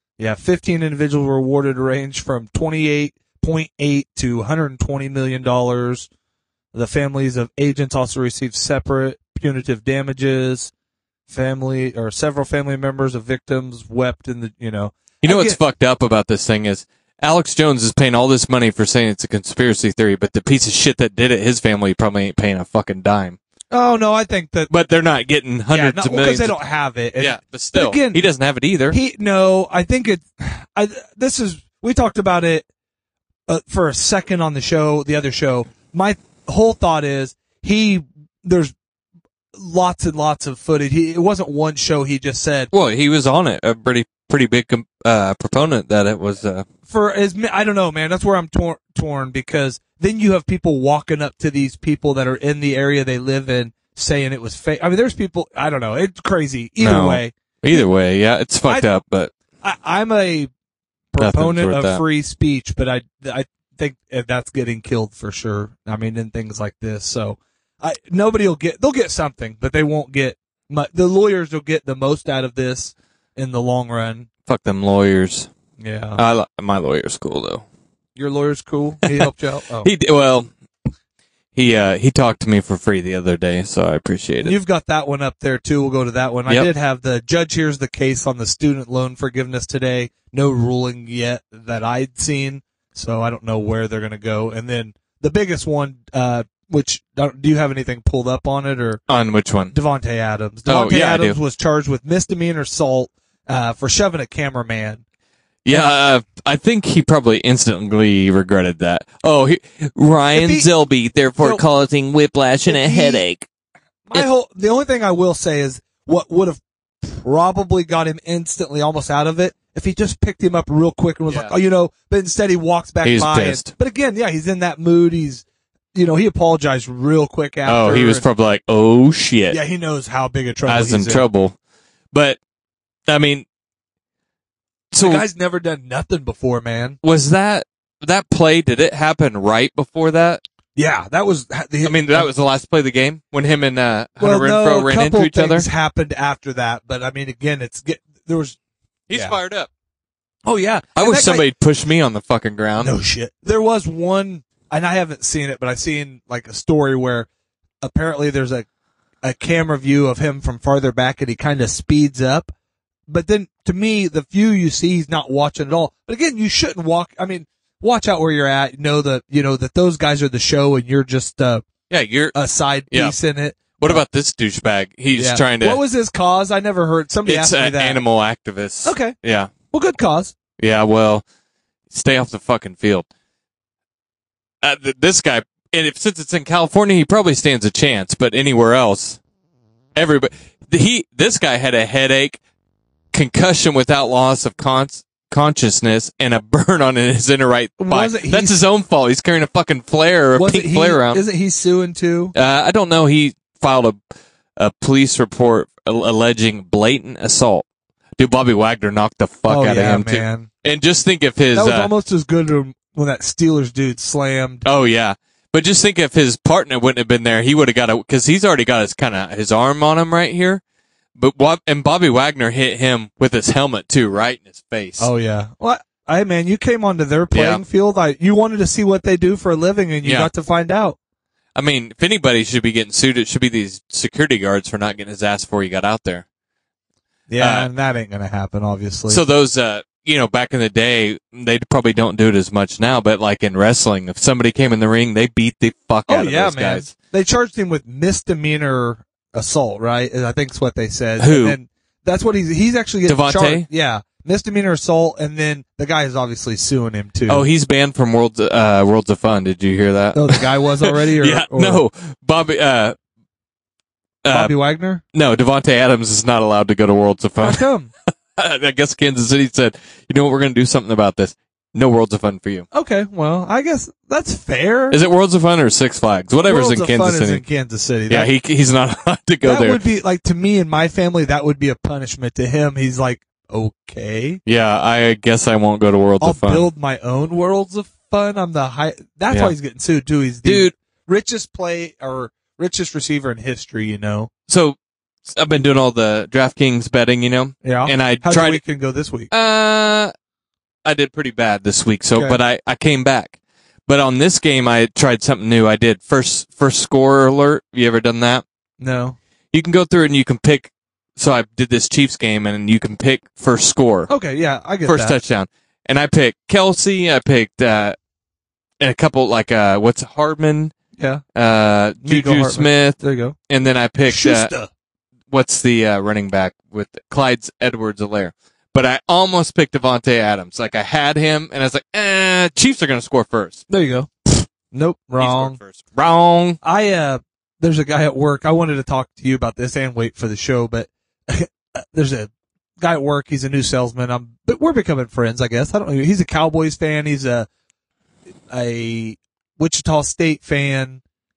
Yeah, 15 individuals were awarded a range from 28.8 to 120 million dollars. The families of agents also received separate punitive damages. Family or several family members of victims wept in the you know you know I what's get- fucked up about this thing is Alex Jones is paying all this money for saying it's a conspiracy theory, but the piece of shit that did it, his family probably ain't paying a fucking dime. oh no I think that But they're not getting yeah, hundreds not, of because millions. they don't have it And yeah, but still, again- he doesn't have it either. He no, I think it. I this is we talked about it uh, for a second on the show, the other show. My whole thought is he there's lots and lots of footage. He, it wasn't one show. He just said Well, he was on it. A pretty pretty big com- uh, proponent that it was. Uh, for as mi- I don't know, man. That's where I'm torn torn because then you have people walking up to these people that are in the area they live in saying it was fake. I mean, there's people. I don't know. It's crazy. Either No. way, either way, yeah, it's fucked up. But I, I'm a Nothing's proponent worth of that. free speech, but I I think that's getting killed for sure. I mean, in things like this, so I nobody will get they'll get something, but they won't get mu the lawyers will get the most out of this in the long run. fuck them lawyers. Yeah, I li- my lawyer's cool though. your lawyer's cool. He helped you out. Oh. He d- well, he uh, he talked to me for free the other day, so I appreciate it. You've got that one up there too. We'll go to that one. I Yep. did have the judge hears the case on the student loan forgiveness today. No ruling yet that I'd seen, so I don't know where they're going to go. And then the biggest one, uh, which don't- do you have anything pulled up on it or on which one? Devonte Adams? Oh, Devonte yeah, I do. Adams was charged with misdemeanor assault uh, for shoving a cameraman. Yeah, uh, I think he probably instantly regretted that. Oh, he, Ryan If he- Zilby, therefore No. causing whiplash and a If he- headache. My whole the only thing I will say is what would have probably got him instantly almost out of it if he just picked him up real quick and was like, oh, you know, but instead he walks back He's by. and- pissed. but again, yeah, he's in that mood. He's, you know, he apologized real quick Oh, after. he was and- probably like, oh shit. yeah, he knows how big a trouble I was in he's trouble. But I mean, The so guy's never done nothing before, man. was that that play? Did it happen right before that? Yeah, that was. I mean, that was the last play of the game when him and uh, Hunter well, Renfro no, a ran couple into each other. things happened after that, but I mean, again, it's get, there was. He's Yeah. fired up. Oh yeah, I And wish that guy- somebody'd push me on the fucking ground. No shit. There was one, and I haven't seen it, but I've seen like a story where apparently there's a a camera view of him from farther back, and he kind of speeds up. But then, to me, the view you see, he's not watching at all. But again, you shouldn't walk. I mean, watch out where you're at. Know that you know that those guys are the show, and you're just uh, Yeah, you're. a side Yeah. piece in it. What about this douchebag? He's Yeah. trying to. What was his cause? I never heard. Somebody it's asked me an that. animal activist. Okay. Yeah. Well, good cause. Yeah. Well, stay off the fucking field. Uh, th- this guy, and if since it's in California, he probably stands a chance. But anywhere else, everybody, he, this guy had a headache, concussion without loss of cons consciousness, and a burn on his inner right thigh. Wasn't he- That's his own fault. He's carrying a fucking flare or a Wasn't pink he- flare around. Isn't he suing too? Uh, I don't know. He filed a a police report al- alleging blatant assault. Dude, Bobby Wagner knocked the fuck oh out of yeah, him man. too. And just think if his That was uh, almost as good as when that Steelers dude slammed. oh yeah, but just think if his partner wouldn't have been there, he would have got a because he's already got his kind of his arm on him right here. But Bob, and Bobby Wagner hit him with his helmet too, right in his face. Oh yeah. What? Hey man, you came onto their playing Yeah. field. I you wanted to see what they do for a living, and you Yeah. got to find out. I mean, if anybody should be getting sued, it should be these security guards for not getting his ass before he got out there. Yeah, Uh, and that ain't gonna happen, obviously. So those, uh, you know, back in the day, they probably don't do it as much now. But like in wrestling, if somebody came in the ring, they beat the fuck oh out of yeah, those man. guys. They charged him with misdemeanor assault, right? And I think's what they said. Who? And then- that's what he's he's actually getting Devontae? charged. Yeah, misdemeanor assault, and then the guy is obviously suing him too. Oh, he's banned from Worlds uh, Worlds of Fun. Did you hear that? oh the guy was already. Or, yeah, or no, Bobby. Uh, uh, Bobby Wagner. no, Devonte Adams is not allowed to go to Worlds of How Fun. come? I guess Kansas City said, "You know what? We're going to do something about this. No Worlds of Fun for you." Okay, well, I guess that's fair. Is it Worlds of Fun or Six Flags? Whatever's Worlds in of Kansas Fun is City. in Kansas City. yeah, That- he he's not allowed to go that there. would be like to me and my family. That would be a punishment to him. He's like, okay, yeah, I guess I won't go to Worlds I'll of Fun. build my own worlds of fun. I'm the high. That's Yeah. why he's getting sued too. He's the Dude. richest play or richest receiver in history. You know. so I've been doing all the DraftKings betting, you know, Yeah. and I How tried. we can go this week? uh, I did pretty bad this week, so Okay. but I I came back. But on this game, I tried something new. I did first first score alert. You ever done that? No. You can go through and you can pick. So I did this Chiefs game, and you can pick first score, Okay. Yeah, I get first Oh, that. touchdown, and I picked Kelsey. I picked uh, and a couple like uh, what's it, Hardman, Yeah. uh, Miko Juju Hartman. Smith, There you go. and then I picked uh, Schuster. what's the uh, running back with Clyde's Edwards Alaire. But I almost picked Devontae Adams. Like I had him and I was like, eh, Chiefs are gonna score first. There you go. Nope. He scored Wrong. First. Wrong. I uh there's a guy at work. I wanted to talk to you about this and wait for the show, but there's a guy at work. He's a new salesman. I'm but we're becoming friends, I guess. I don't know. He's a Cowboys fan. He's a a Wichita State fan.